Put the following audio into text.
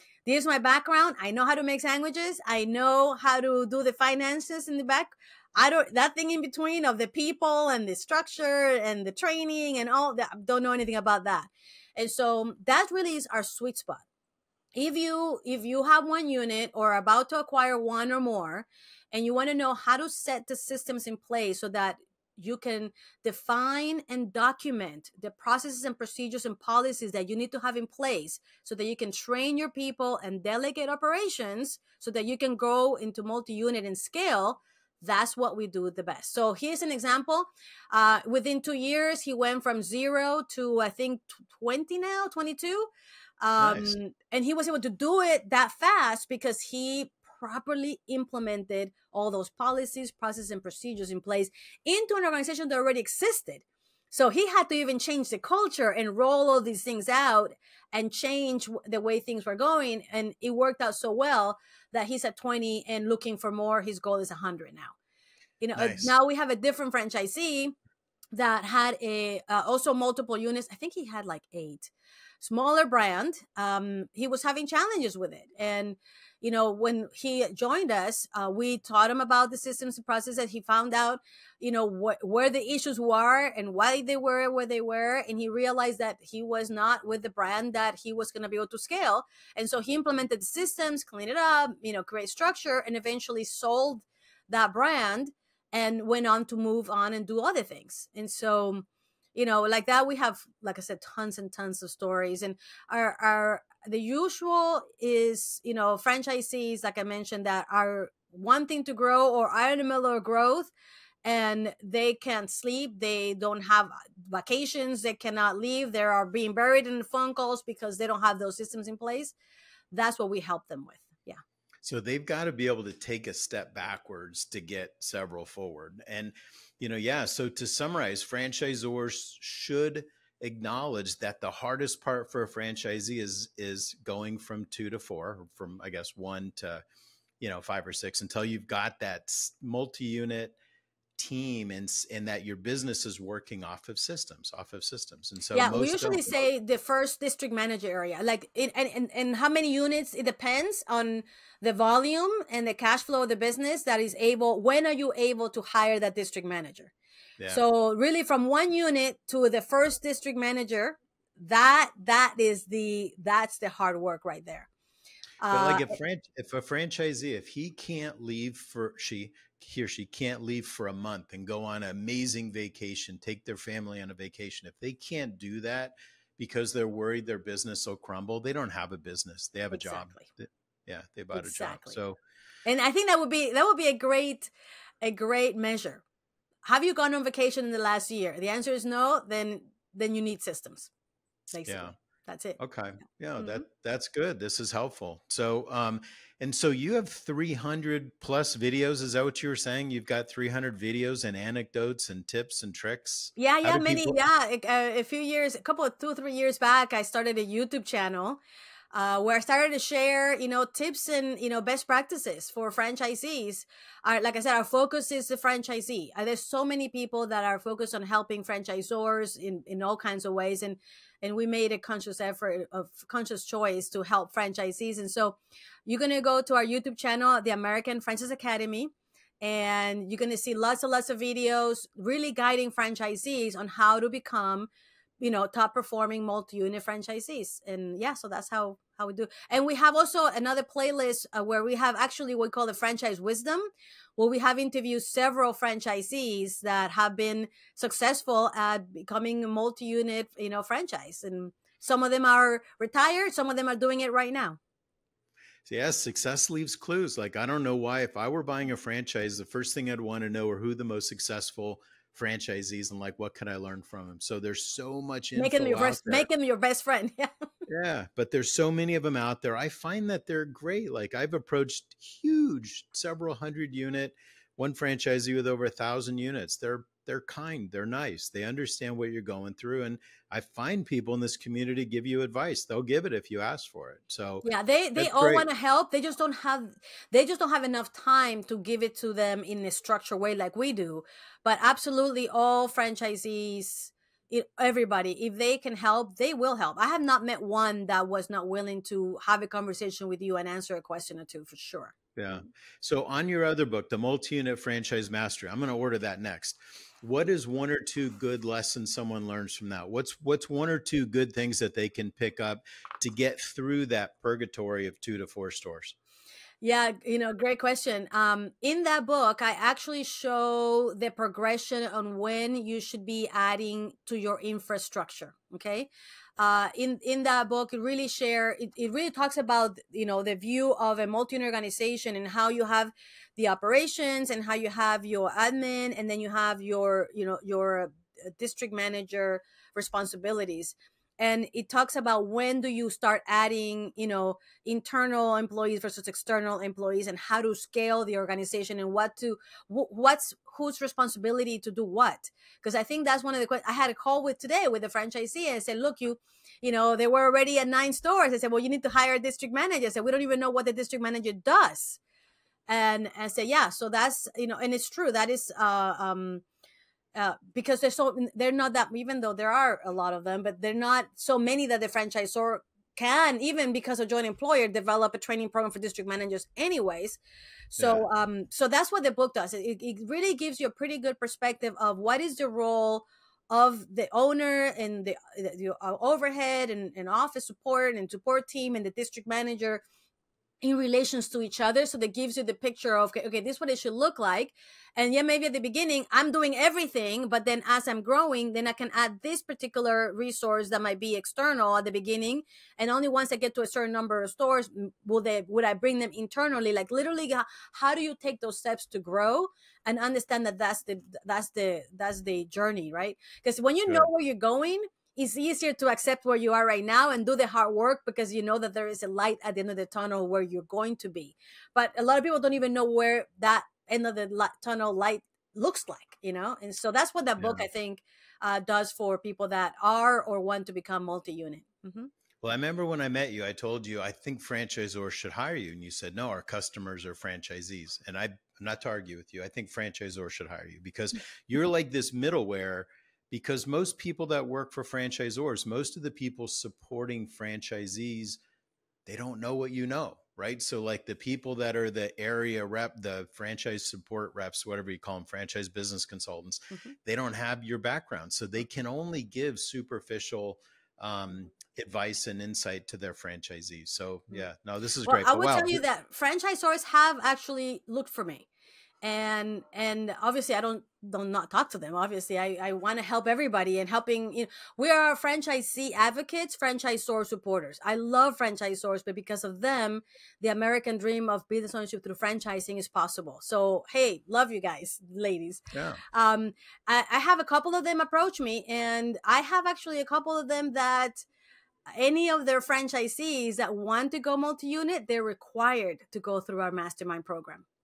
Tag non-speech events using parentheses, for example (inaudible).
This is my background. I know how to make sandwiches. I know how to do the finances in the back. I don't that thing in between of the people and the structure and the training and all that. Don't know anything about that. And so that really is our sweet spot if you if you have one unit or about to acquire one or more and you want to know how to set the systems in place so that you can define and document the processes and procedures and policies that you need to have in place so that you can train your people and delegate operations so that you can grow into multi-unit and scale that's what we do the best. So here's an example. Uh, within two years he went from zero to i think 20 now 22 um, nice. And he was able to do it that fast because he properly implemented all those policies, processes, and procedures in place into an organization that already existed. So he had to even change the culture and roll all these things out and change the way things were going. And it worked out so well that he's at 20 and looking for more. His goal is 100 now. You know, nice. now we have a different franchisee that had a uh, also multiple units. I think he had like eight smaller brand. Um, he was having challenges with it. And, you know, when he joined us, uh, we taught him about the systems and processes. That he found out, you know, wh- where the issues were and why they were where they were. And he realized that he was not with the brand that he was going to be able to scale. And so he implemented the systems, cleaned it up, you know, create structure, and eventually sold that brand and went on to move on and do other things. And so, you know like that we have like i said tons and tons of stories and our our the usual is you know franchisees like i mentioned that are wanting to grow or are in the middle of growth and they can't sleep they don't have vacations they cannot leave they are being buried in phone calls because they don't have those systems in place. That's what we help them with yeah. So they've got to be able to take a step backwards to get several forward and you know yeah so to summarize franchisors should acknowledge that the hardest part for a franchisee is is going from two to four, from I guess one to you know five or six, until you've got that multi-unit team and and that your business is working off of systems off of systems and so yeah we usually say the first district manager area like in and, and and how many units it depends on the volume and the cash flow of the business that is able when are you able to hire that district manager so really from one unit to the first district manager, that that is the that's the hard work right there. But like if, uh, fran- if a franchisee, if he can't leave for she he or she can't leave for a month and go on an amazing vacation, take their family on a vacation, if they can't do that because they're worried their business will crumble, they don't have a business. They have a exactly. job. yeah, they bought exactly. a job. So and I think that would be that would be a great a great measure have you gone on vacation in the last year? The answer is no. Then then you need systems. Basically. Yeah. That's it. Okay. Yeah, mm-hmm. that that's good. This is helpful. So um and so you have 300 plus videos. Is that what you were saying? You've got 300 videos and anecdotes and tips and tricks. Yeah, yeah, many. Yeah, a, a few years, a couple of two, three years back, I started a YouTube channel uh, where I started to share, you know, tips and you know best practices for franchisees. Our, like I said, our focus is the franchisee. Uh, there's so many people that are focused on helping franchisors in in all kinds of ways, and and we made a conscious effort of conscious choice to help franchisees. And so, you're gonna go to our YouTube channel, the American Franchise Academy. And you're going to see lots and lots of videos really guiding franchisees on how to become you know top performing multi-unit franchisees. And yeah so that's how how we do. And we have also another playlist uh, where we have actually what we call the franchise wisdom where we have interviewed several franchisees that have been successful at becoming a multi-unit you know franchise. And some of them are retired some of them are doing it right now. Yes, success leaves clues. Like I don't know why if I were buying a franchise, the first thing I'd want to know are who the most successful franchisees and like what can I learn from them. So there's so much make him your best, make him your best friend. (laughs) Yeah. yeah, but there's so many of them out there. I find that they're great. Like I've approached huge, several hundred unit, one franchisee with over a thousand units. They're they're kind, they're nice, they understand what you're going through, and I find people in this community give you advice. They'll give it if you ask for it. So yeah, they they all want to help. They just don't have they just don't have enough time to give it to them in a structured way like we do. But absolutely, all franchisees everybody if they can help they will help i have not met one that was not willing to have a conversation with you and answer a question or two for sure yeah so on your other book the multi-unit franchise mastery i'm going to order that next what is one or two good lessons someone learns from that? What's what's one or two good things that they can pick up to get through that purgatory of two to four stores yeah, you know, great question. Um, in that book, I actually show the progression on when you should be adding to your infrastructure. Okay. Uh, in in that book, it really share it, it really talks about you know the view of a multi organization and how you have the operations and how you have your admin and then you have your you know your uh, district manager responsibilities and it talks about when do you start adding you know internal employees versus external employees and how to scale the organization and what to what's whose responsibility to do what. Because i think that's one of the questions i had a call with today with the franchisee i said look you you know they were already at nine stores. I said well you need to hire a district manager. I said we don't even know what the district manager does. And i said yeah so that's you know and it's true that is uh um uh, because they're so they're not that even though there are a lot of them, but they're not so many that the franchisor can even because of joint employer develop a training program for district managers anyways so yeah. um so that's what the book does it, it really gives you a pretty good perspective of what is the role of the owner and the, the uh, overhead and, and office support and support team and the district manager in relations to each other so that gives you the picture of okay, okay this is what it should look like. And yeah maybe at the beginning i'm doing everything but then as i'm growing then i can add this particular resource that might be external at the beginning. And only once i get to a certain number of stores will they would i bring them internally? Like literally how do you take those steps to grow and understand that that's the that's the that's the journey right? Because when you know where you're going it's easier to accept where you are right now and do the hard work because you know that there is a light at the end of the tunnel where you're going to be. But a lot of people don't even know where that end of the light, tunnel light looks like, you know? And so that's what that book, I think, uh, does for people that are or want to become multi unit. Mm-hmm. Well, I remember when I met you, I told you I think franchisors should hire you, and you said no, our customers are franchisees. And I, am not to argue with you. I think franchisors should hire you because mm. you're like this middleware because most people that work for franchisors, most of the people supporting franchisees, they don't know what you know, right? So, like the people that are the area rep, the franchise support reps, whatever you call them, franchise business consultants, mm-hmm. they don't have your background. So, they can only give superficial um, advice and insight to their franchisees. So, mm-hmm. yeah, no, this is well, great. I would wow. tell you that franchisors have actually looked for me and and obviously i don't don't not talk to them. Obviously i i want to help everybody and helping you know we are franchisee advocates franchise franchisor supporters. I love franchise franchisors but because of them the american dream of business ownership through franchising is possible. So hey love you guys ladies. Yeah. Um i, I have a couple of them approach me and i have actually a couple of them that any of their franchisees that want to go multi-unit they're required to go through our mastermind program